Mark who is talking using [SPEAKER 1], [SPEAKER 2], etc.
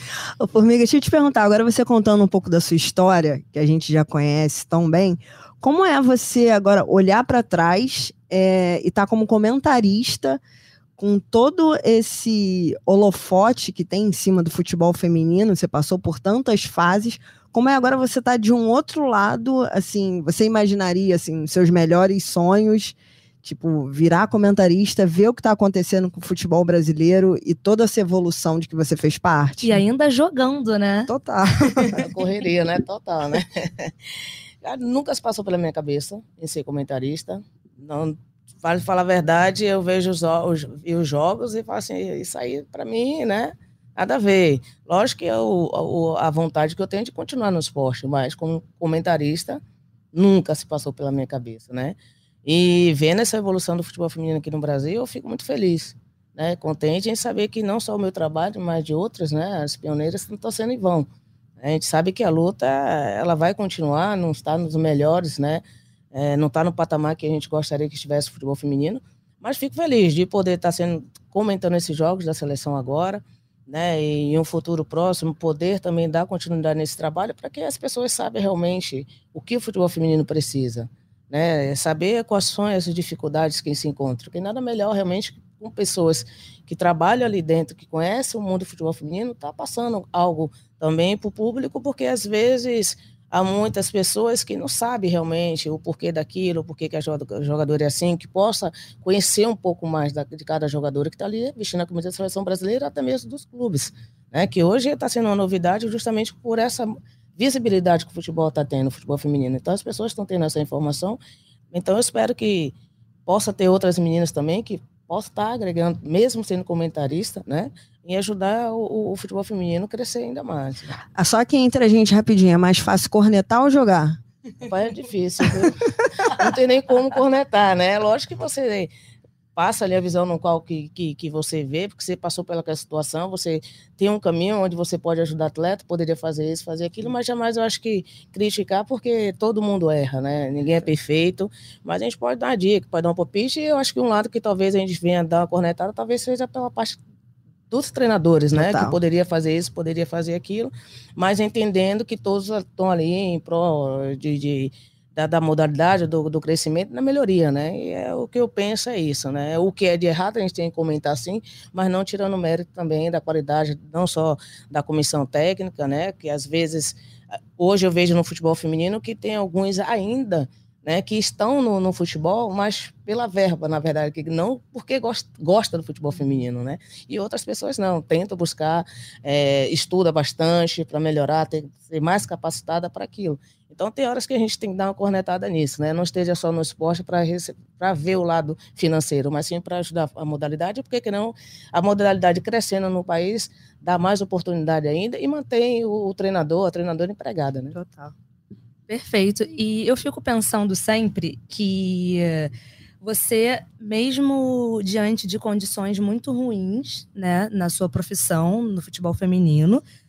[SPEAKER 1] Ô, Formiga, deixa eu te perguntar, agora você contando um pouco da sua história, que a gente já conhece tão bem, como é você agora olhar para trás é, e estar tá como comentarista com todo esse holofote que tem em cima do futebol feminino, você passou por tantas fases, como é agora você tá de um outro lado, assim, você imaginaria, assim, seus melhores sonhos, tipo, virar comentarista, ver o que está acontecendo com o futebol brasileiro e toda essa evolução de que você fez parte?
[SPEAKER 2] E ainda jogando, né?
[SPEAKER 1] Total.
[SPEAKER 3] Correria, né? Total, né? Nunca se passou pela minha cabeça em ser comentarista. Não, para falar a verdade, eu vejo os, os, os jogos e falo assim, isso aí para mim, né? Nada a ver. Lógico que eu, a vontade que eu tenho é de continuar no esporte, mas como comentarista, nunca se passou pela minha cabeça, né? E vendo essa evolução do futebol feminino aqui no Brasil, eu fico muito feliz, né? Contente em saber que não só o meu trabalho, mas de outras, né? As pioneiras não estão sendo em vão. A gente sabe que a luta, ela vai continuar, não está nos melhores, né? É, não está no patamar que a gente gostaria que estivesse o futebol feminino, mas fico feliz de poder estar sendo comentando esses jogos da seleção agora, né, e em um futuro próximo poder também dar continuidade nesse trabalho para que as pessoas saibam realmente o que o futebol feminino precisa, né, saber quais são as dificuldades que se encontram, porque nada melhor realmente com pessoas que trabalham ali dentro, que conhecem o mundo do futebol feminino, tá passando algo também para o público, porque às vezes há muitas pessoas que não sabem realmente o porquê daquilo, o porquê que a jogadora é assim, que possa conhecer um pouco mais da, de cada jogadora que está ali vestindo a camisa da seleção brasileira, até mesmo dos clubes, né? Que hoje está sendo uma novidade justamente por essa visibilidade que o futebol está tendo, o futebol feminino. Então as pessoas estão tendo essa informação. Então eu espero que possa ter outras meninas também que possa estar tá agregando, mesmo sendo comentarista, né? E ajudar o, o, futebol feminino a crescer ainda mais.
[SPEAKER 1] Ah, só que entre a gente rapidinho, é mais fácil cornetar ou jogar?
[SPEAKER 3] Pai, é difícil. Não tem nem como cornetar, né? Lógico que você passa ali a visão no qual que, que, que você vê, porque você passou pelaquela situação, você tem um caminho onde você pode ajudar atleta, poderia fazer isso, fazer aquilo, mas jamais eu acho que criticar, porque todo mundo erra, né? Ninguém é perfeito, mas a gente pode dar uma dica, pode dar um palpite, e eu acho que um lado que talvez a gente venha dar uma cornetada, talvez seja pela parte dos treinadores, né? Total. Que poderia fazer isso, poderia fazer aquilo, mas entendendo que todos estão ali em prol de, de da, da, modalidade, do, do crescimento, da melhoria, né? E é, o que eu penso é isso, né? O que é de errado a gente tem que comentar sim, mas não tirando mérito também da qualidade, não só da comissão técnica, né? Que às vezes, hoje eu vejo no futebol feminino que tem alguns ainda né, que estão no, no, futebol, mas pela verba, na verdade, que não porque gosta, gosta do futebol feminino, né? E outras pessoas não, tentam buscar, é, estuda bastante para melhorar, ter, ser mais capacitada para aquilo. Então tem horas que a gente tem que dar uma cornetada nisso, né? Não esteja só no esporte para ver o lado financeiro, mas sim para ajudar a modalidade, porque que não a modalidade crescendo no país dá mais oportunidade ainda e mantém o, o treinador, a treinadora empregada, né?
[SPEAKER 2] Total. Perfeito. E eu fico pensando sempre que você, mesmo diante de condições muito ruins, né, na sua profissão, no futebol feminino,